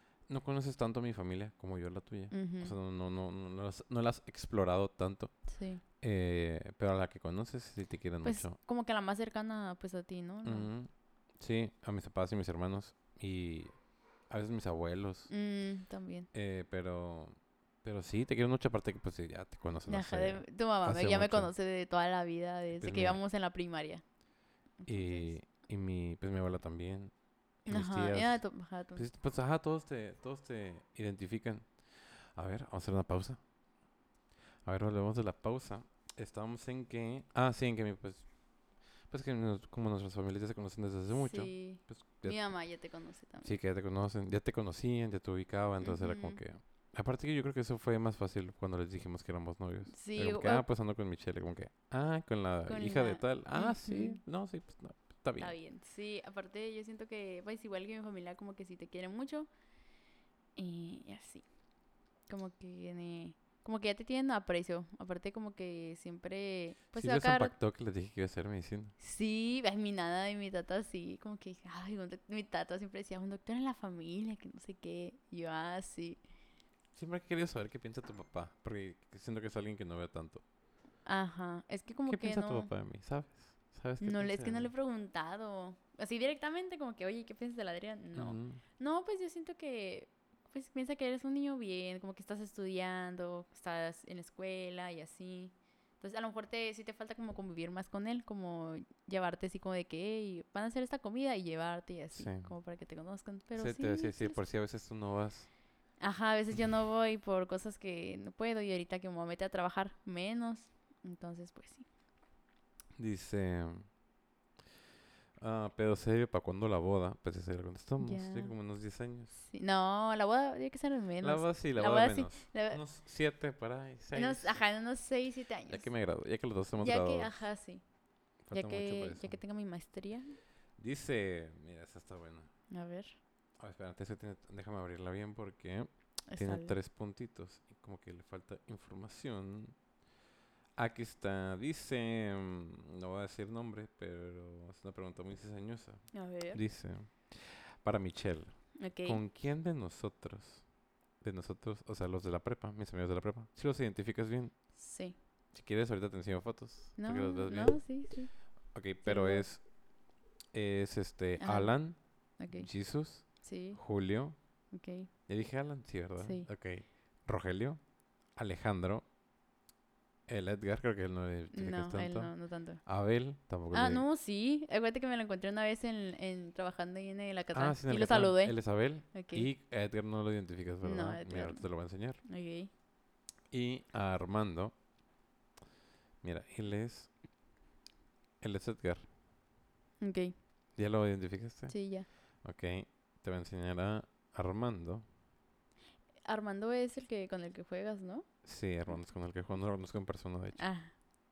no conoces tanto a mi familia como yo a la tuya. Ujú, O sea, no, no, no, no, no las- no la has explorado tanto. Sí. Eh, pero a la que conoces sí te quieren Pues mucho. Mm. como que la más cercana pues a ti, ¿no? La- Ujú. Sí, a mis papás y mis hermanos. Y a veces mis abuelos. Mm, también. Eh, pero, pero sí, te quiero mucho. Aparte que pues sí, ya te conocen. Ajá, hace- de- tu mamá me- hace ya me mucho. conoce de toda la vida, desde Pues que mira. íbamos en la primaria. y, Entonces, y mi, pues mi abuela también. y mis ajá, era de tías. tu- ajá, tu- Pues, pues, ajá, todos te, todos te identifican. A ver, vamos a hacer una pausa. A ver, volvemos de la pausa. Estábamos en que... Ah, sí, en que mi, pues... Pues que nos- como nuestras familias ya se conocen desde hace mucho. Sí, Pues, ya- mi mamá ya te conoce también. sí, que ya te conocen, ya te conocían, ya te ubicaban, entonces era como Ujú. que... Aparte que yo creo que eso fue más fácil cuando les dijimos que éramos novios. Era Sí, como que, o- ah, pues ando con Michelle, como que, ah, con la Con hija de la- tal. Ah, sí, Ujú. no, sí, pues no, está bien. Está bien, sí, aparte yo siento que, pues igual que mi familia, como que sí te quieren mucho. Y así. Como que, eh, como que ya te tienen aprecio. Aparte como que siempre, pues sí se va a les acabar- impactó que les dije que iba a hacer medicina. Sí, ay, mi nada y mi tata sí, como que, ay, un doc- mi tata siempre decía, un doctor en la familia, que no sé qué. Y Yo, ah, sí. Siempre he querido saber qué piensa tu papá, porque siento que es alguien que no veo tanto. Ajá, es que como ¿Qué que piensa tu no, papá de mí? ¿Sabes? ¿Sabes qué no le- es piensa que de no le he mí? preguntado. Así directamente como que, oye, ¿qué piensas del Adrián? No. Ujú. No, pues yo siento que, pues piensa que eres un niño bien, como que estás estudiando, estás en la escuela y así. Entonces, a lo mejor te, sí te falta como convivir más con él, como llevarte así como de que "Ey, van a hacer esta comida y llevarte y así, Sí. como para que te conozcan. Pero Sí, sí, te voy a decir, sí sí, les- por si a veces tú no vas. Ajá, a veces yo no voy por cosas que no puedo y ahorita que me voy a meter a trabajar menos. Entonces, pues sí. Dice. Ah, pero serio, ¿para cuándo la boda? Pues ese le contestamos. Ya. Ya como unos 10 años. Sí, No, la boda tiene que ser en menos. La boda sí, la, La boda, boda sí, menos. La- Unos 7 para ahí, 6. unos- ajá, en unos 6, 7 años. Ya que me gradué, ya que los dos hemos ya graduado. que, ajá, sí. Ya que, ya que tenga mi maestría. Dice. Mira, esa está buena. A ver. Ah, espérate, esa tiene- déjame abrirla bien porque. Tiene sale. tres puntitos y como que le falta información. Aquí está, dice, mm, no voy a decir nombre, pero es una pregunta muy diseñosa. A ver. Dice, para Michelle, Ok. ¿con quién de nosotros, de nosotros, o sea, los de la prepa, mis amigos de la prepa, si los identificas bien? Sí. Si quieres, ahorita te enseño fotos. para No, que los veas bien. no, sí, sí. Ok, pero no. es, es este, Ajá. Alan, Ok. Jesus, Sí, Julio, ok. Ya dije Alan, sí, ¿verdad? Sí. Ok. Rogelio, Alejandro, el Edgar, creo que él no le identificas No, él tanto. no, no tanto. Abel, tampoco Ah, le- no, sí. Acuérdate que me lo encontré una vez en, en trabajando ahí en el Acatán. Ah, sí, en y el lo Catán. saludé. Él es Abel. Ok. Y a Edgar no lo identificas, No, ¿verdad? Mira, Edgar ahorita no. te lo voy a enseñar. Ok. Y a Armando. Mira, él es. Él es Edgar. Ok. ¿Ya lo identificaste? Sí, ya. Ok. Te voy a enseñar a Armando. Armando es el que con el que juegas, ¿no? Sí, Armando es con el que juego. No lo conozco en persona, de hecho. Ah,